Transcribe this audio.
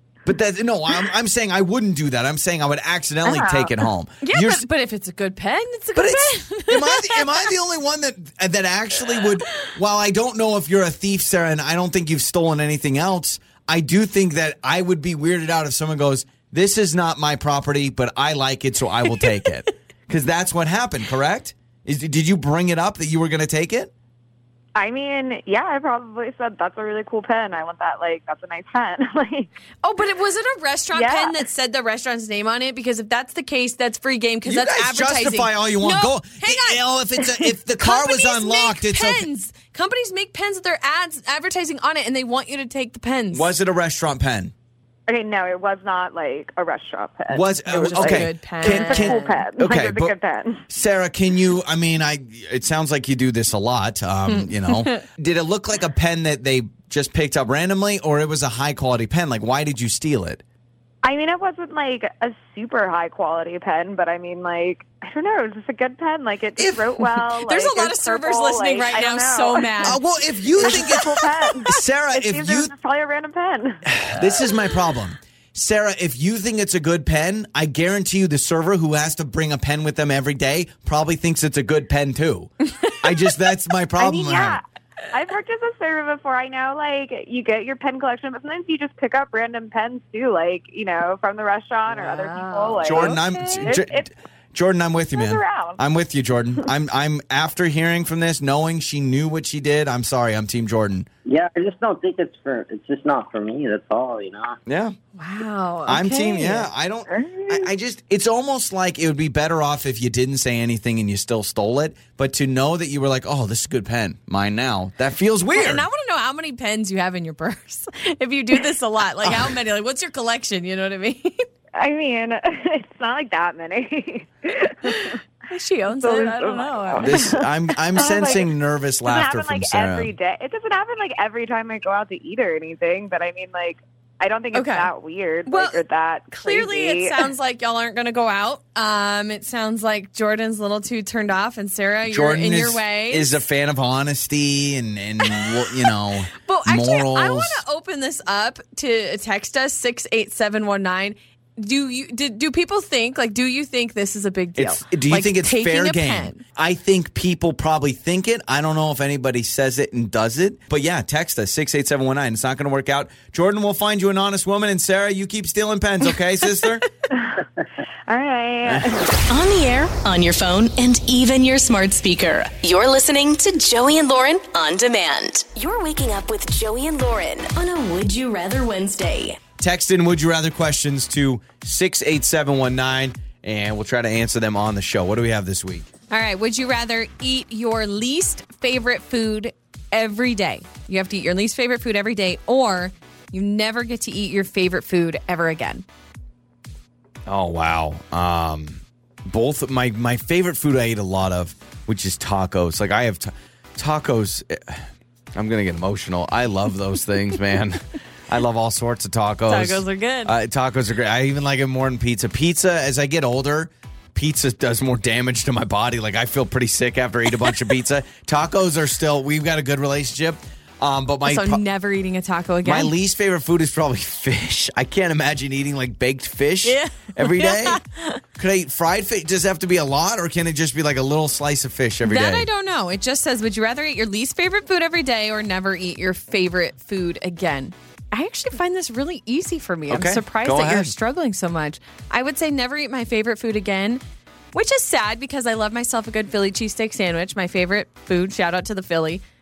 but that no, I'm, I'm saying I wouldn't do that. I'm saying I would accidentally take it home. Uh-huh. Yeah, You're but, but if it's a good pen, it's a but good it's, pen. am I the, am I the only one that that actually would? While I don't know if you're a thief, Sarah, and I don't think you've stolen anything else, I do think that I would be weirded out if someone goes, "This is not my property, but I like it, so I will take it," because that's what happened. Correct? Is, did you bring it up that you were going to take it? I mean, yeah, I probably said that's a really cool pen. I want that. Like, that's a nice pen. like, Oh, but it was it a restaurant Yeah. pen that said the restaurant's name on it? Because if that's the case, that's free game because you that's guys advertising. justify all you want. Go. No, hang on. You know, if it's a, if the car was Companies unlocked, make it's okay. pens. Companies make pens with their ads advertising on it, and they want you to take the pens. Was it a restaurant pen? okay, no, it was not like a restaurant pen. Was It was just a okay. good pen. Can- It's a can- cool pen. like, Okay, it's but- a good pen. Sarah, can you? I mean, I. It sounds like you do this a lot. Um, you know, did it look like a pen that they just picked up randomly, or it was a high quality pen? Like, why did you steal it? I mean, it wasn't like a super high quality pen, but I mean, like I don't know, it was just a good pen. Like it just If- wrote well. There's like, a lot it of was servers purple, listening like, right I now, don't so know. mad. Uh, well, if you think It's a cool it's pen. Sarah, It if seems it you was just probably a random pen. this is my problem. Sarah, if you think it's a good pen, I guarantee you the server who has to bring a pen with them every day probably thinks it's a good pen too. I just that's my I problem. mean, yeah. I've worked as a server before. I know, like, you get your pen collection, but sometimes you just pick up random pens too, like, you know, from the restaurant or other Wow. people. Like, Jordan, I'm Okay. J- It- it- Jordan, I'm with you, man. around. I'm with you, Jordan. I'm I'm after hearing from this, knowing she knew what she did. I'm sorry, I'm Team Jordan. Yeah, I just don't think it's for. It's just not for me. That's all, you know. Yeah, wow. I'm okay. Team. Yeah, I don't. I, I just. It's almost like it would be better off if you didn't say anything and you still stole it, but to know that you were like, oh, this is a good pen, mine now. That feels weird. And I want to know how many pens you have in your purse. if you do this a lot, like how many? Like what's your collection? You know what I mean? I mean, it's not like that many. she owns So it. it's- I don't know. this I'm I'm sensing nervous doesn't laughter happen from like Sarah. every day. It doesn't happen like every time I go out to eat or anything. But I mean, like, I don't think it's Okay. that weird Well, like, or that Clearly, crazy. it sounds like y'all aren't going to go out. Um, it sounds like Jordan's a little too turned off, and Sarah, Jordan you're in is, your way. is a fan of honesty and and you know But actually, I morals. want to open this up to text us 68719. do you do, do people think like do you think this is a big deal? It's, do you Like, think it's taking fair a game? pen- I think people probably think it. I don't know if anybody says it and does it. But yeah, text us 68719. It's not going to work out. Jordan will find you an honest woman. And Sarah, you keep stealing pens, okay, sister? All right. On the air, on your phone, and even your smart speaker. You're listening to Joey and Lauren on demand. You're waking up with Joey and Lauren on a Would You Rather Wednesday. text in Would You Rather questions to 68719. And we'll try to answer them on the show. What do we have this week? All right, would you rather eat your least favorite food every day? You have to eat your least favorite food every day or you never get to eat your favorite food ever again. Oh wow. Um both my my favorite food I eat a lot of, which is tacos. Like I have ta- tacos eh, I'm going to get emotional. I love those things, man. I love all sorts of tacos. Tacos are good. Uh, tacos are great. I even like it more than pizza. Pizza as I get older, pizza does more damage to my body. Like I feel pretty sick after I eat a bunch of pizza. Tacos are still we've got a good relationship. Um but my so pro- never eating a taco again. my least favorite food is probably fish. I can't imagine eating like baked fish Yeah. every day. Could I eat fried fish? Does it have to be a lot, or can it just be like a little slice of fish every day? that I don't know. It just says, would you rather eat your least favorite food every day or never eat your favorite food again? I actually find this really easy for me. Okay, I'm surprised go that you're ahead. struggling so much. I would say never eat my favorite food again, which is sad because I love myself a good Philly cheesesteak sandwich, my favorite food. Shout out to the Philly.